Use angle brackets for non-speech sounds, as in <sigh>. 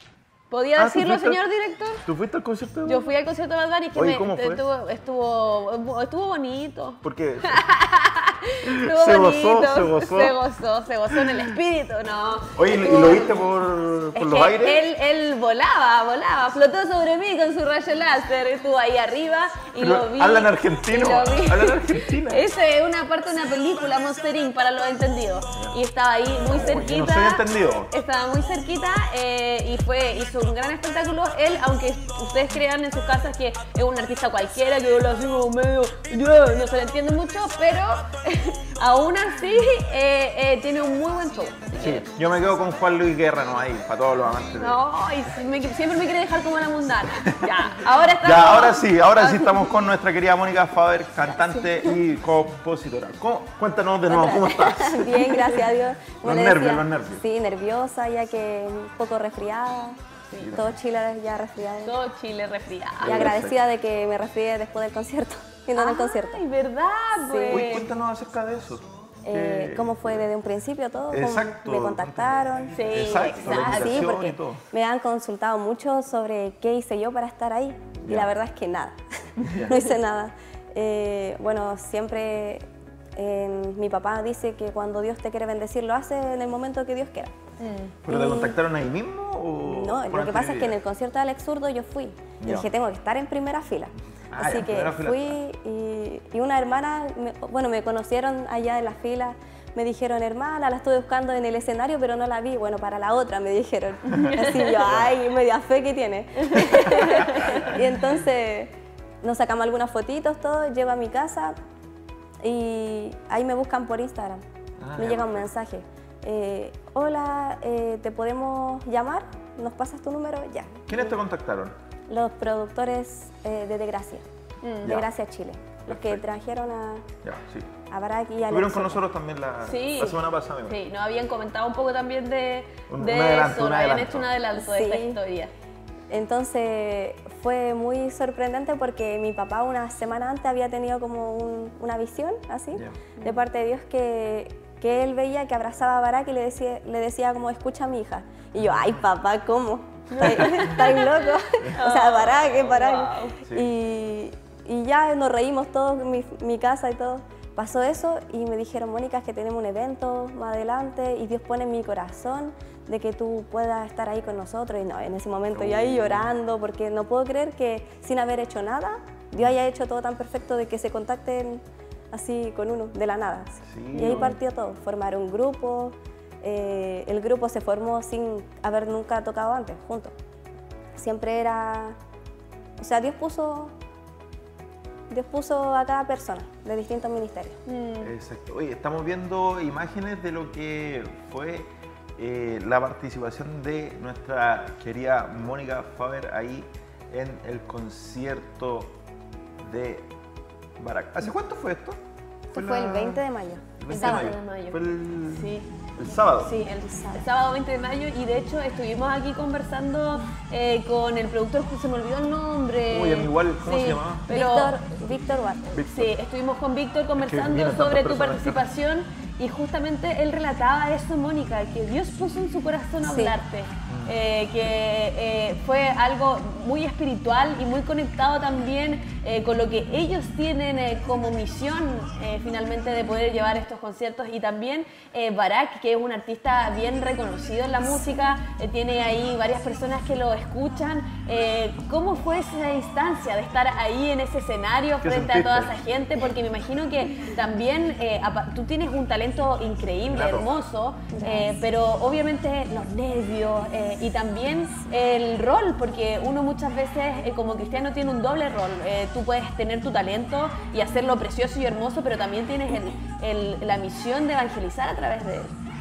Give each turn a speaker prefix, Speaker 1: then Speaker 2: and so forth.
Speaker 1: ¿Podía
Speaker 2: Ah, ¿tú
Speaker 1: decirlo, señor director?
Speaker 2: ¿Tú fuiste al concierto de
Speaker 1: Yo fui al concierto de Bad Bunny que
Speaker 2: Oye,
Speaker 1: me-
Speaker 2: ¿cómo fue?
Speaker 1: Estuvo, estuvo, estuvo bonito.
Speaker 2: Porque <laughs>
Speaker 1: Estuvo
Speaker 2: Se
Speaker 1: bonito.
Speaker 2: gozó, se gozó.
Speaker 1: Se gozó, se gozó en el espíritu, ¿no?
Speaker 2: Oye, ¿y lo viste por, los aires?
Speaker 1: Él, él volaba, volaba, flotó sobre mí con su rayo láser, estuvo ahí arriba y
Speaker 2: Pero
Speaker 1: lo vi.
Speaker 2: hablan argentino, hablan argentina. <laughs>
Speaker 1: Esa es una parte de una película, Monster Inc., para los entendidos. Y estaba ahí muy cerquita.
Speaker 2: yo no soy entendido.
Speaker 1: Estaba muy cerquita eh, y fue, hizo un gran espectáculo. Él, aunque ustedes crean en sus casas que es un artista cualquiera, que habla así como medio, "Yeah", no se le entiende mucho, pero <laughs> aún así eh, eh, tiene un muy buen show.
Speaker 2: Sí, yo me quedo con Juan Luis Guerra, no ahí, para todos los amantes.
Speaker 1: no, y me- siempre me quiere dejar como la mundana. Ya, ahora estamos. <laughs>
Speaker 2: Ya, ahora sí, ahora sí <laughs> estamos con nuestra querida Mónica Faber, cantante y compositora. ¿Cómo- Cuéntanos de nuevo, ¿cómo estás?
Speaker 3: Bien, gracias a Dios. Como
Speaker 2: Los nervios, los nervios.
Speaker 3: Sí, nerviosa, ya que un poco resfriada. Todo Chile ya resfriado.
Speaker 1: Todo Chile resfriado.
Speaker 3: Y agradecida de que me resfrié después del concierto, y en el concierto.
Speaker 1: Ay, verdad, pues.
Speaker 2: Uy, cuéntanos acerca de eso.
Speaker 3: Eh, ¿Cómo fue desde un principio todo? ¿Cómo
Speaker 2: Exacto.
Speaker 3: Me contactaron.
Speaker 1: Sí,
Speaker 2: Exacto,
Speaker 1: exacto.
Speaker 3: Sí,
Speaker 2: invitación y
Speaker 3: porque
Speaker 2: todo.
Speaker 3: me han consultado mucho sobre qué hice yo para estar ahí. Y
Speaker 2: Ya.
Speaker 3: la verdad es que nada. <laughs> no hice nada. Eh, bueno, siempre eh, mi papá dice que cuando Dios te quiere bendecir, lo hace en el momento que Dios quiera.
Speaker 2: ¿Pero te
Speaker 3: Y-
Speaker 2: contactaron ahí mismo o
Speaker 3: No, lo que pasa es que en el concierto de Alex Zurdo yo fui. Y
Speaker 2: Ya.
Speaker 3: dije, tengo que estar en primera fila.
Speaker 2: Ah,
Speaker 3: Así
Speaker 2: ya,
Speaker 3: que fui y, y una hermana, me- bueno, me conocieron allá en la fila. Me dijeron, hermana, la estuve buscando en el escenario, pero no la vi. Bueno, para la otra, me dijeron. <laughs> Así yo, ay, media fe que tiene. <laughs> y entonces nos sacamos algunas fotitos, todo, llevo a mi casa y ahí me buscan por Instagram.
Speaker 2: Ah,
Speaker 3: me llega un mensaje. eh, Hola, eh, ¿te podemos llamar? ¿Nos pasas tu número? Ya.
Speaker 2: ¿Quiénes te contactaron?
Speaker 3: Los productores eh, de De Gracia,
Speaker 1: Mm.
Speaker 3: De. Gracia Chile. Los que trajeron a,
Speaker 2: Ya, sí.
Speaker 3: a Barak y a
Speaker 2: Estuvieron con nosotros también la,
Speaker 1: Sí.
Speaker 2: la semana pasada.
Speaker 1: Sí, nos habían comentado un poco también de,
Speaker 2: Un-
Speaker 1: de
Speaker 2: un adelanto,
Speaker 1: eso, nos habían
Speaker 2: adelanto.
Speaker 1: hecho un adelanto de esta historia.
Speaker 3: Entonces fue muy sorprendente porque mi papá una semana antes había tenido como un- una visión así de parte de Dios que, que él veía que abrazaba a Barak y le decía, le decía como escucha a mi hija. Y yo, ay papá, ¿cómo? ¿Estás <laughs> loco? o sea, Barak, es Barak.
Speaker 1: Wow.
Speaker 2: Sí.
Speaker 3: Y, y ya nos reímos todos, mi, mi casa y todo. pasó eso y me dijeron, Mónica, es que tenemos un evento más adelante y Dios pone en mi corazón de que tú puedas estar ahí con nosotros. Y no, en ese momento yo ahí llorando porque no puedo creer que sin haber hecho nada, Dios haya hecho todo tan perfecto de que se contacten así con uno, de la nada. y ahí partió todo, formar un grupo. Eh, el grupo se formó sin haber nunca tocado antes, juntos. Siempre era, o sea, Dios puso, Dios puso a cada persona de distintos ministerios.
Speaker 2: Exacto. Oye, estamos viendo imágenes de lo que fue eh, la participación de nuestra querida Mónica Faber ahí en el concierto de Barack. ¿Hace cuánto fue esto?
Speaker 3: Fue el
Speaker 2: la-
Speaker 3: 20 de mayo.
Speaker 2: el 20
Speaker 1: sábado
Speaker 2: de
Speaker 1: de
Speaker 2: mayo.
Speaker 1: mayo.
Speaker 2: Fue el,
Speaker 1: Sí.
Speaker 2: El sábado.
Speaker 1: Sí, el, el sábado 20 de mayo y de hecho estuvimos aquí conversando eh, con el productor, que se me olvidó el nombre.
Speaker 2: Uy, a mí igual, ¿cómo
Speaker 1: Sí,
Speaker 2: se llamaba?
Speaker 1: Pero,
Speaker 3: Víctor, Víctor.
Speaker 2: Víctor.
Speaker 1: Sí, estuvimos con Víctor conversando sobre tu
Speaker 2: acá.
Speaker 1: participación y justamente él relataba eso, Mónica, que Dios puso en su corazón
Speaker 3: Sí.
Speaker 1: hablarte, eh, que eh, fue algo muy espiritual y muy conectado también eh, con lo que ellos tienen eh, como misión eh, finalmente de poder llevar estos conciertos y también eh, Barak, que es un artista bien reconocido en la música, eh, tiene ahí varias personas que lo escuchan. Eh, ¿Cómo fue esa instancia de estar ahí en ese escenario
Speaker 2: ¿Qué
Speaker 1: frente a toda esa gente? Porque me imagino que también eh, tú tienes un talento increíble,
Speaker 2: Claro.
Speaker 1: hermoso, eh, pero obviamente los nervios eh, y también el rol, porque uno muchas veces eh, como cristiano tiene un doble rol. Eh, tú puedes tener tu talento y hacerlo precioso y hermoso, pero también tienes el- el- la misión de evangelizar a través de él.